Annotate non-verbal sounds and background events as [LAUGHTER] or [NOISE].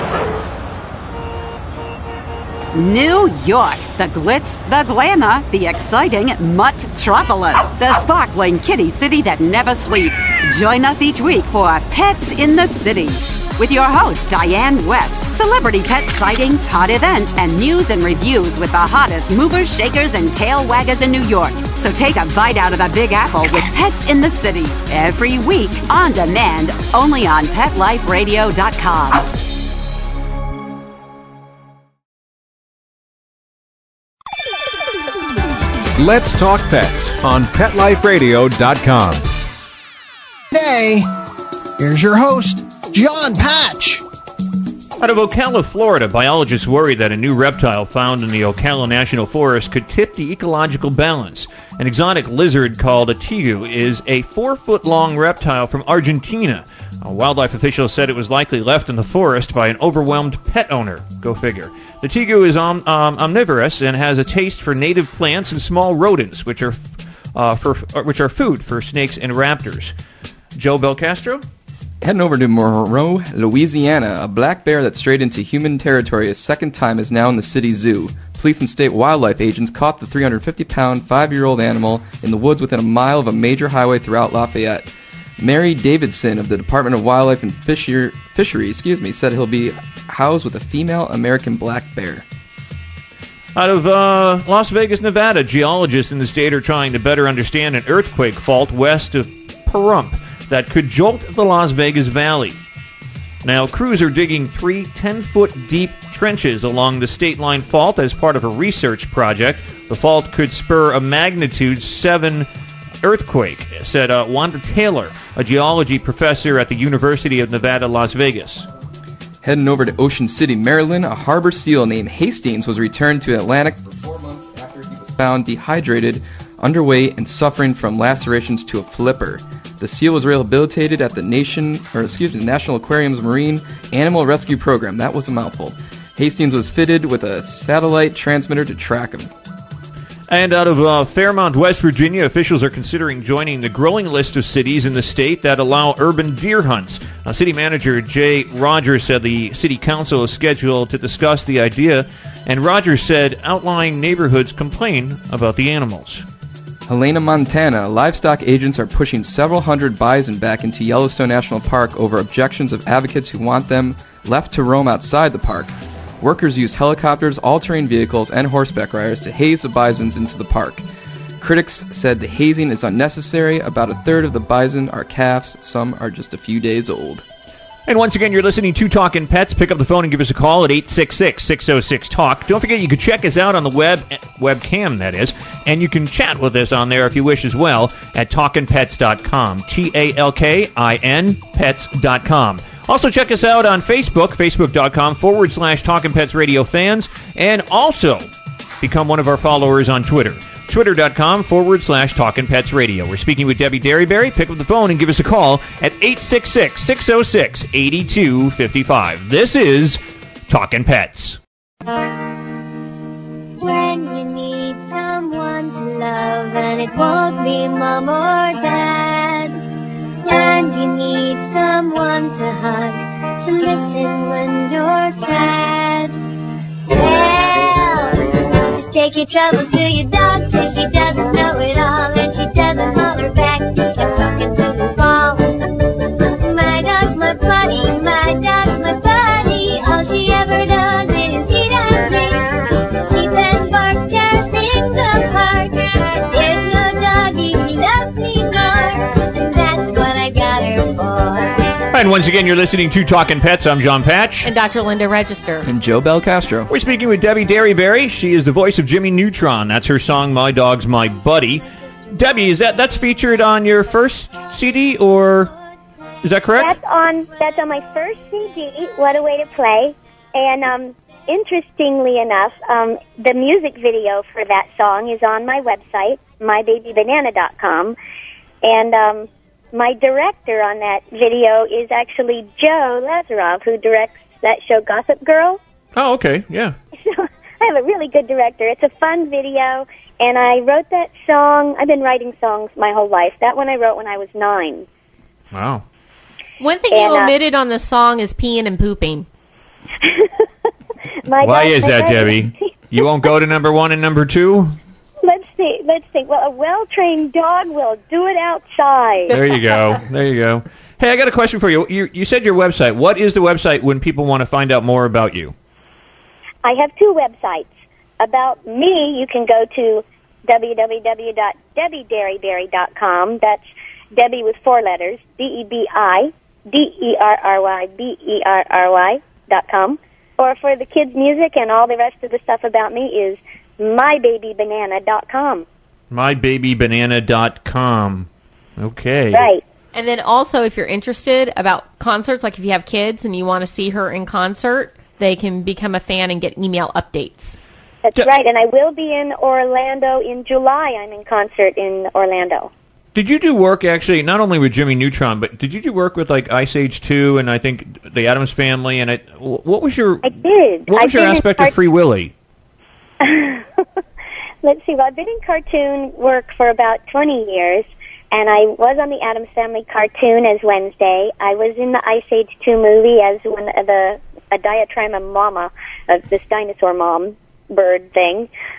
New York, the glitz, the glamour, the exciting Mutt-tropolis, the sparkling kitty city that never sleeps. Join us each week for Pets in the City with your host, Diane West. Celebrity pet sightings, hot events, and news and reviews with the hottest movers, shakers, and tail waggers in New York. So take a bite out of the Big Apple with Pets in the City every week on demand, only on PetLifeRadio.com. Let's Talk Pets on PetLifeRadio.com. Today, here's your host, John Patch. Out of Ocala, Florida, biologists worry that a new reptile found in the Ocala National Forest could tip the ecological balance. An exotic lizard called a tegu is a four foot long reptile from Argentina. A wildlife official said it was likely left in the forest by an overwhelmed pet owner. Go figure. The tegu is om- um, omnivorous and has a taste for native plants and small rodents, which are uh, for uh, which are food for snakes and raptors. Joe Belcastro. Heading over to Monroe, Louisiana, a black bear that strayed into human territory a second time is now in the city zoo. Police and state wildlife agents caught the 350-pound, five-year-old animal in the woods within a mile of a major highway throughout Lafayette. Mary Davidson of the Department of Wildlife and Fisher- Fisheries, excuse me, said he'll be housed with a female American black bear. Out of uh, Las Vegas, Nevada, geologists in the state are trying to better understand an earthquake fault west of Pahrump that could jolt the Las Vegas Valley. Now, crews are digging three 10 foot deep trenches along the state line fault as part of a research project. The fault could spur a magnitude 7 earthquake, said uh, Wanda Taylor, a geology professor at the University of Nevada, Las Vegas. Heading over to Ocean City, Maryland, a harbor seal named Hastings was returned to Atlantic for four months after he was found dehydrated, underweight, and suffering from lacerations to a flipper. The seal was rehabilitated at the nation, or excuse me, the National Aquarium's Marine Animal Rescue Program. That was a mouthful. Hastings was fitted with a satellite transmitter to track him. And out of uh, Fairmont, West Virginia, officials are considering joining the growing list of cities in the state that allow urban deer hunts. Uh, city manager Jay Rogers said the city council is scheduled to discuss the idea, and Rogers said outlying neighborhoods complain about the animals. Helena, Montana, livestock agents are pushing several hundred bison back into Yellowstone National Park over objections of advocates who want them left to roam outside the park. Workers used helicopters, all-terrain vehicles, and horseback riders to haze the bisons into the park. Critics said the hazing is unnecessary. About a third of the bison are calves. Some are just a few days old. And once again, you're listening to Talking Pets. Pick up the phone and give us a call at 866-606-TALK. Don't forget, you can check us out on the web, eh, webcam, that is, and you can chat with us on there if you wish as well at talkinpets.com. T-A-L-K-I-N pets.com. Also, check us out on Facebook, facebook.com forward slash Talking Pets Radio fans, and also become one of our followers on Twitter. Twitter.com forward slash Talking Pets Radio. We're speaking with Debi Derryberry. Pick up the phone and give us a call at 866 606 8255. This is Talking Pets. When need someone to love and it won't be mom or dad. And you need someone to hug, to listen when you're sad. Well, just take your troubles to your dog, cause she doesn't know it all and she doesn't holler back. Stop talking to the ball. And once again, you're listening to Talking Pets. I'm John Patch. And Dr. Linda Register. And Joe Belcastro. We're speaking with Debi Derryberry. She is the voice of Jimmy Neutron. That's her song, My Dog's My Buddy. Debi, is that that's featured on your first CD, or is that correct? That's on that's on my first CD. What a way to play! And um, interestingly enough, um, the music video for that song is on my website, mybabybanana.com, and um, my director on that video is actually Joe Lazarov, who directs that show Gossip Girl. Oh, okay, yeah. [LAUGHS] So I have a really good director. It's a fun video, and I wrote that song. I've been writing songs my whole life. That one I wrote when I was nine. Wow. One thing And, you uh, omitted on the song is peeing and pooping. [LAUGHS] My Why dog- is that, Debi? You won't go to number one and number two? Let's see. Let's see. Well, a well-trained dog will do it outside. There you go. There you go. Hey, I got a question for you. You, you said your website. What is the website when people want to find out more about you? I have two websites. About me, you can go to www.debiderryberry.com. That's Debi with four letters, D E B I D E R R Y B E R R Y dot com. Or for the kids' music and all the rest of the stuff about me is mybabybanana dot com. mybabybanana.com. Okay. Right. And then also, if you're interested about concerts, like if you have kids and you want to see her in concert, they can become a fan and get email updates. That's right, and I will be in Orlando in July. I'm in concert in Orlando. Did you do work actually not only with Jimmy Neutron, but did you do work with like Ice Age 2 and I think the Addams Family and it? What was your I did. what was I've your aspect cart- of Free Willy? [LAUGHS] Let's see. Well, I've been in cartoon work for about 20 years, and I was on the Addams Family cartoon as Wednesday. I was in the Ice Age 2 movie as one of the a diatryma mama of this dinosaur mom bird thing,